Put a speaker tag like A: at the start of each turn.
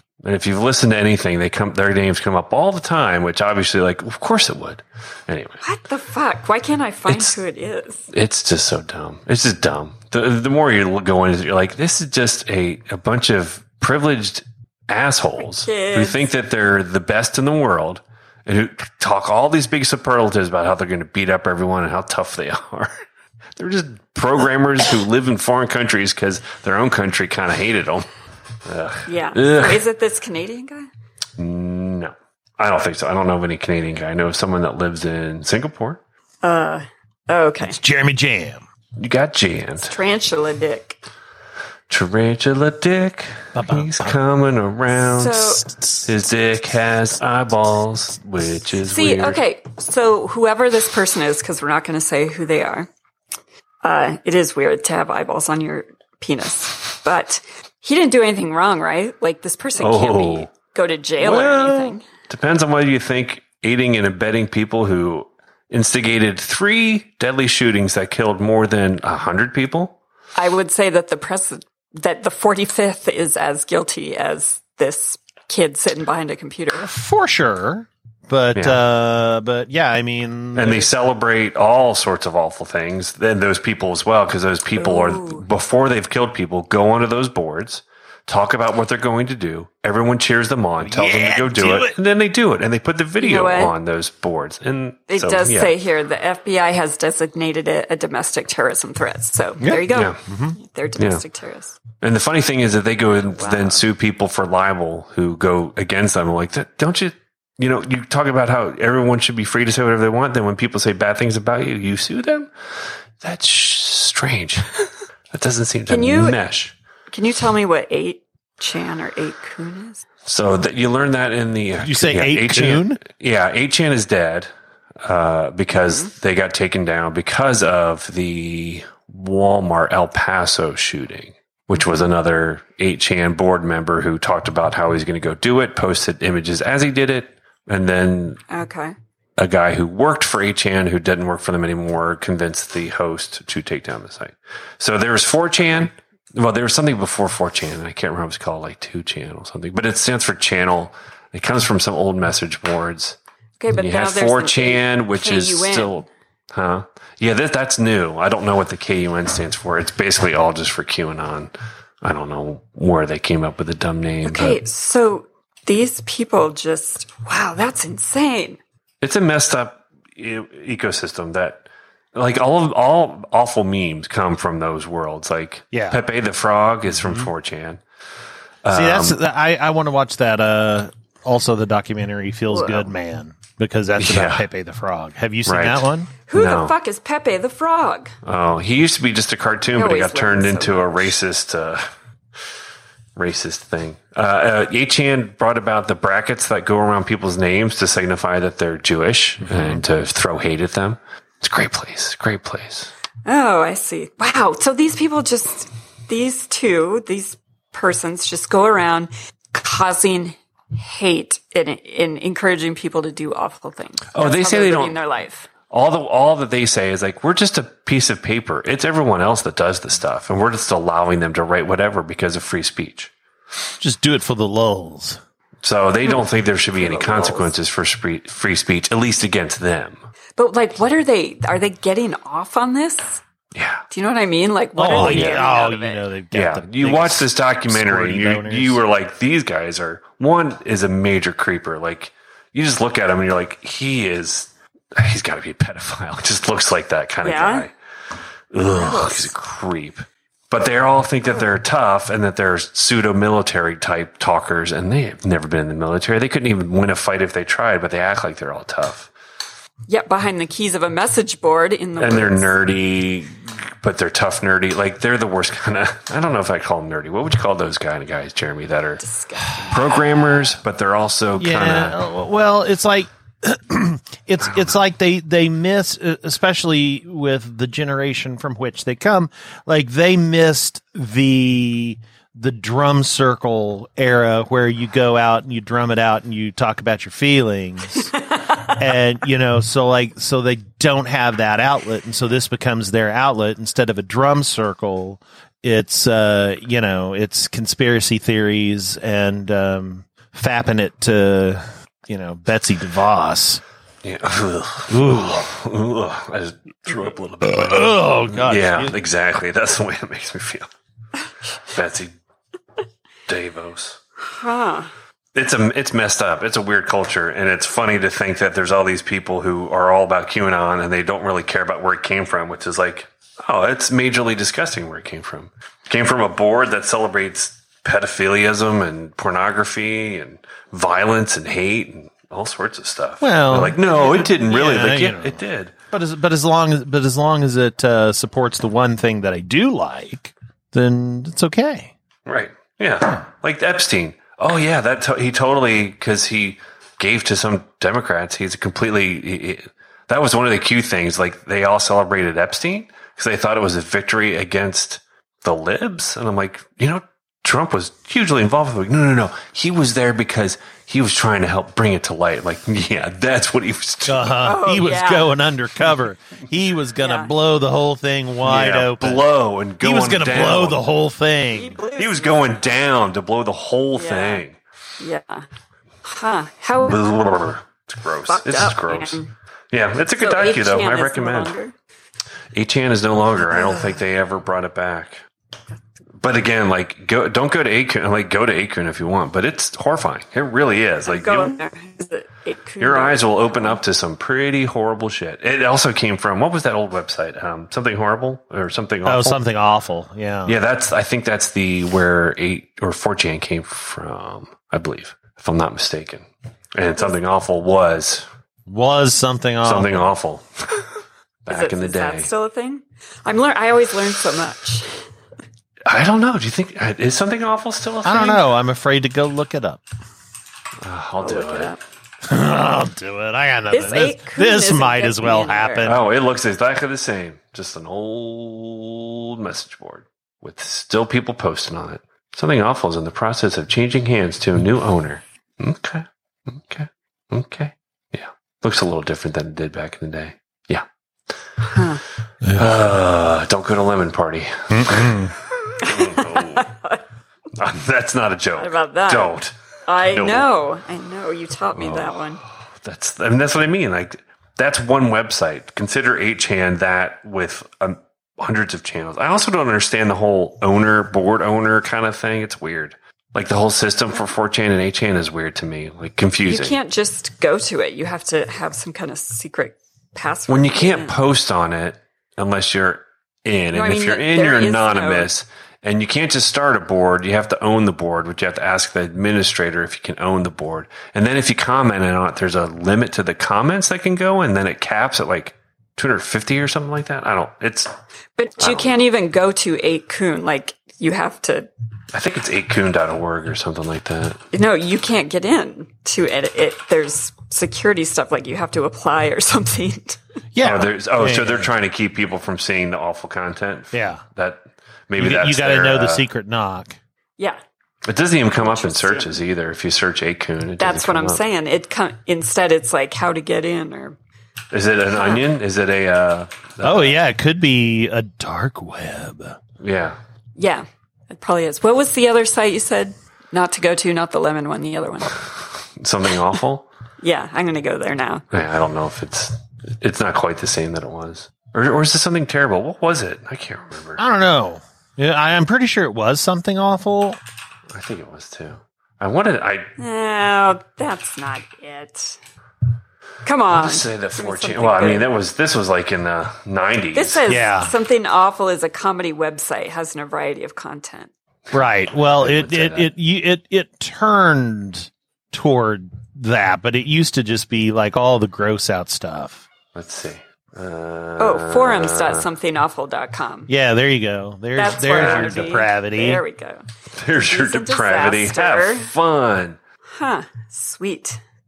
A: And if you've listened to anything, they come their names come up all the time, which obviously, like, of course it would. Anyway.
B: What the fuck? Why can't I find
A: It's-
B: who it is?
A: It's just so dumb. It's just dumb. The, the more you go into it, you're like, this is just a, a bunch of privileged assholes who
B: Kids.
A: think that they're the best in the world and who talk all these big superlatives about how they're going to beat up everyone and how tough they are. they're just programmers who live in foreign countries because their own country kind of hated them.
B: Yeah. So is it this Canadian guy?
A: No. I don't think so. I don't know of any Canadian guy. I know of someone that lives in Singapore.
B: Oh, Okay.
C: Jeremy Jam.
A: You got jammed.
B: Tarantula dick.
A: Tarantula dick. He's coming around.
B: So-
A: His dick has eyeballs, which is
B: See,
A: weird.
B: okay, so whoever this person is, because we're not going to say who they are, uh, it is weird to have eyeballs on your penis. But he didn't do anything wrong, right? Like this person can't
A: Oh.
B: be, go to jail or
A: Well,
B: anything.
A: Depends on whether you think aiding and abetting people who instigated three deadly shootings that killed more than a hundred people.
B: I would say that the press that the forty fifth is as guilty as this kid sitting behind a computer.
C: For sure. But
A: Yeah.
C: uh but yeah, I mean
A: And they celebrate all sorts of awful things. Then those people as well, because those people are before they've killed people, go onto those boards, talk about what they're going to do. Everyone cheers them on, tells them to go do, it, and then they do it, and they put the video
B: what?
A: on those boards. And
B: It
A: so,
B: does
A: yeah.
B: say here the FBI has designated it a domestic terrorism threat. So there you go.
A: Yeah. mm-hmm.
B: They're domestic terrorists.
A: And the funny thing is that they go and then sue people for libel who go against them. I'm like, "That- don't you? You know, you talk about how everyone should be free to say whatever they want. Then when people say bad things about you, you sue them. That's sh- strange. that doesn't seem to
B: Can you-
A: mesh.
B: Can you tell me what eight chan or eight kun is?
A: So that you learn that in the uh,
C: You say
A: yeah,
C: 8
A: 8chan
C: June?
A: Yeah, eight chan is dead uh, because
C: Mm-hmm.
A: they got taken down because of the Walmart El Paso shooting, which was another eight chan board member who talked about how he's going to go do it, posted images as he did it, and then
B: Okay.
A: a guy who worked for 8chan who didn't work for them anymore convinced the host to take down the site. So there was 4chan. Well, there was something before 4chan. and I can't remember. It was called like 2chan or something, but it stands for channel. It comes from some old message boards.
B: Okay, but
A: you
B: now
A: had
B: there's an
A: 4chan, which is
B: KUN.
A: still, huh? Yeah, that, that's new. I don't know what the KUN stands for. It's basically all just for QAnon. I don't know where they came up with the dumb name. but-
B: Okay, so these people just wow, that's insane.
A: it's a messed up e- ecosystem that like all of all awful memes come from those worlds like
C: Yeah.
A: pepe the frog is from 4chan
C: See, that's I I want to watch that. Uh, also the documentary feels good, man, because that's about
A: Yeah.
C: Pepe the Frog. Have you seen
A: Right.
C: that one?
B: Who
A: No.
B: the fuck is Pepe the Frog?
A: oh he used to be just a cartoon but he
B: always
A: got turned
B: learn
A: into
B: so
A: a racist uh racist thing uh, uh achan brought about the brackets that go around people's names to signify that they're jewish and to throw hate at them it's a great place great place
B: Oh, I see. Wow. So these people just these two, these persons just go around causing hate and, and encouraging people to do awful things.
A: Oh, they
B: How
A: say
B: they're
A: they
B: living
A: don't-
B: their life.
A: all the all that they say is like we're just a piece of paper. It's everyone else that does the stuff, and we're just allowing them to write whatever because of free speech.
C: Just do it for the lulls.
A: So they don't think there should be any consequences for spree- free speech, at least against them.
B: But like what are they are they getting off on this?
A: Yeah,
B: Do you know what I mean? Like what
C: oh
B: are they getting
C: yeah, oh
B: out
C: you
B: of it?
C: know they've got
A: yeah.
C: the
A: You
C: biggest-
A: watch this documentary,
C: squirty
A: and
C: boners.
A: you you were like, these guys are one is a major creeper. Like you just look at him and you're like, he is. He's got to be a pedophile. just looks like that kind of
B: Yeah?
A: guy. Ugh, he's a creep. But they all think that they're tough and that they're pseudo military type talkers, and they have never been in the military. They couldn't even win a fight if they tried, but they act like they're all tough.
B: Yeah, behind the keys of a message board in the
A: And they're
B: woods.
A: nerdy, but they're tough nerdy. Like they're the worst kind of. I don't know if I call them nerdy. What would you call those kind of guys, Jeremy? That are programmers, but they're also
C: Yeah,
A: kind of.
C: well, it's like it's it's like they they miss, uh, especially with the generation from which they come, like they missed the the drum circle era where you go out and you drum it out and you talk about your feelings. and you know so like so they don't have that outlet and so this becomes their outlet instead of a drum circle it's uh you know it's conspiracy theories and um fapping it to you know betsy devos
A: Yeah. Ugh. Ugh. I just threw up a little bit.
C: oh god
A: Yeah, exactly. That's the way it makes me feel. Betsy Davos.
B: Huh.
A: It's a it's messed up. It's a weird culture, and it's funny to think that there's all these people who are all about QAnon and they don't really care about where it came from, which is like, oh, it's majorly disgusting where it came from. It came from a board that celebrates pedophilism and pornography and violence and hate and all sorts of stuff.
C: Well,
A: They're like, no, it didn't really.
C: yeah,
A: like,
C: you
A: yeah,
C: know.
A: it did.
C: But as but as long as but as long as it uh, supports the one thing that I do like, then it's okay.
A: Right. Yeah. Like Epstein. Oh yeah, that to- he totally because he gave to some Democrats. He's completely. He, he- that was one of the cute things. Like they all celebrated Epstein because they thought it was a victory against the libs, and I'm like, you know, Trump was hugely involved. Like, no, no, no, he was there because he was trying to help bring it to light. Like, yeah, that's what he was doing.
C: Uh-huh.
B: Oh,
C: he was
B: yeah.
C: going undercover. He was gonna
B: Yeah.
C: blow the whole thing wide
A: Yeah,
C: open.
A: blow and go.
C: he was gonna blow the whole
B: He
C: thing.
B: blew
A: He was going down to blow the whole
B: Yeah.
A: thing.
B: Yeah. Huh. How
A: It's gross.
B: fucked
A: this is
B: up,
A: gross.
B: man.
A: Yeah, it's a good
B: So
A: docu though.
B: ATN is
A: I
B: no
A: recommend.
B: longer?
A: ATN is no longer. I don't think they ever brought it back. But again, like go don't go to Acorn. Like go to Acorn if you want, but it's horrifying. It really is. Like
B: Go
A: you'll-
B: in there. Is it Acorn?
A: your eyes will open up to some pretty horrible shit. It also came from what was that old website? Um, something horrible or something. Awful?
C: Oh, something awful. Yeah.
A: Yeah, that's. I think that's the where eight or four chan came from. I believe, if I'm not mistaken. And something awful was
C: Was something awful.
A: something awful
B: Is
A: back
B: it-
A: in the
B: is that
A: day.
B: still a thing? I'm learn. I always learn so much.
A: I don't know. Do you think is something awful still? A thing?
C: I don't know. I'm afraid to go look it up.
A: Uh, I'll do
B: Look it
A: it.
B: up.
C: I'll do it. I got nothing.
B: This
C: This,
B: acorn
C: this
B: isn't
C: might as
B: getting
C: well
B: anywhere.
C: happen.
A: Oh, it looks exactly the same. Just an old message board with still people posting on it. Something awful is in the process of changing hands to a new owner. Okay. Okay. Okay. Yeah. Looks a little different than it did back in the day. Yeah.
B: Huh.
A: Uh, don't go to Lemon Party. That's not a joke.
B: What about that?
A: Don't.
B: I
A: No. Oh,
B: know. I know. You taught me that one.
A: That's I mean that's what I mean. Like that's one website. Consider 8chan that with um, hundreds of channels. I also don't understand the whole owner board owner kind of thing. It's weird. Like the whole system for 4chan and 8chan is weird to me. Like
B: You
A: confusing.
B: can't just go to it. You have to have some kind of secret password.
A: when you can't post on it unless you're in, and
B: No, I
A: if
B: mean,
A: you're
B: th-
A: in,
B: there
A: you're
B: is no-
A: anonymous. And you can't just start a board. You have to own the board, which you have to ask the administrator if you can own the board. And then if you comment on it, there's a limit to the comments that can go, and then it caps at like 250 or something like that. I don't. It's.
B: but you can't even go to a coon. Like you have to.
A: I think it's 8coon.org or something like that.
B: No, you can't get in to it. it there's security stuff. Like you have to apply or something.
C: yeah.
A: Oh, there's. Oh,
C: Yeah,
A: so
C: yeah,
A: they're trying to keep people from seeing the awful content.
C: Yeah.
A: That maybe
C: You,
A: that's
C: got to
A: their,
C: know the
A: uh,
C: secret knock.
B: yeah,
A: It doesn't even come up in searches either. If you search Acoon, it
B: that's
A: doesn't
B: what
A: come
B: I'm
A: up.
B: saying. It com- instead, it's like how to get in or
A: Is it an onion? Is it a uh,
C: Oh yeah, it could be a dark web.
A: yeah?
B: yeah, it probably is. What was the other site you said not to go to? Not the lemon one. The other one.
A: Something awful?
B: Yeah, I'm going to go there now.
A: Yeah, I don't know if it's it's not quite the same that it was, or or is it something terrible? What was it? I can't remember.
C: I don't know. Yeah, I, I'm pretty sure it was something awful.
A: I think it was too. I wanted I
B: No, Oh, that's not it. Come on.
A: say the
B: Give me
A: fourteen.
B: something
A: Well, I
B: good.
A: mean that was this was like in the nineties.
B: This says
C: Yeah.
B: something awful is a comedy website has a variety of content.
C: Right. Well, it
A: say
C: it
A: that.
C: it, you, it it turned toward that, but it used to just be like all the gross out stuff.
A: Let's see. Uh,
B: Oh, forums.somethingawful.com.
C: Yeah, there you go. There's
B: That's where I
C: there's
B: would
C: your
B: be.
C: depravity.
B: There we go.
A: There's your
B: It's a
A: depravity.
B: disaster.
A: Have fun.
B: Huh. Sweet.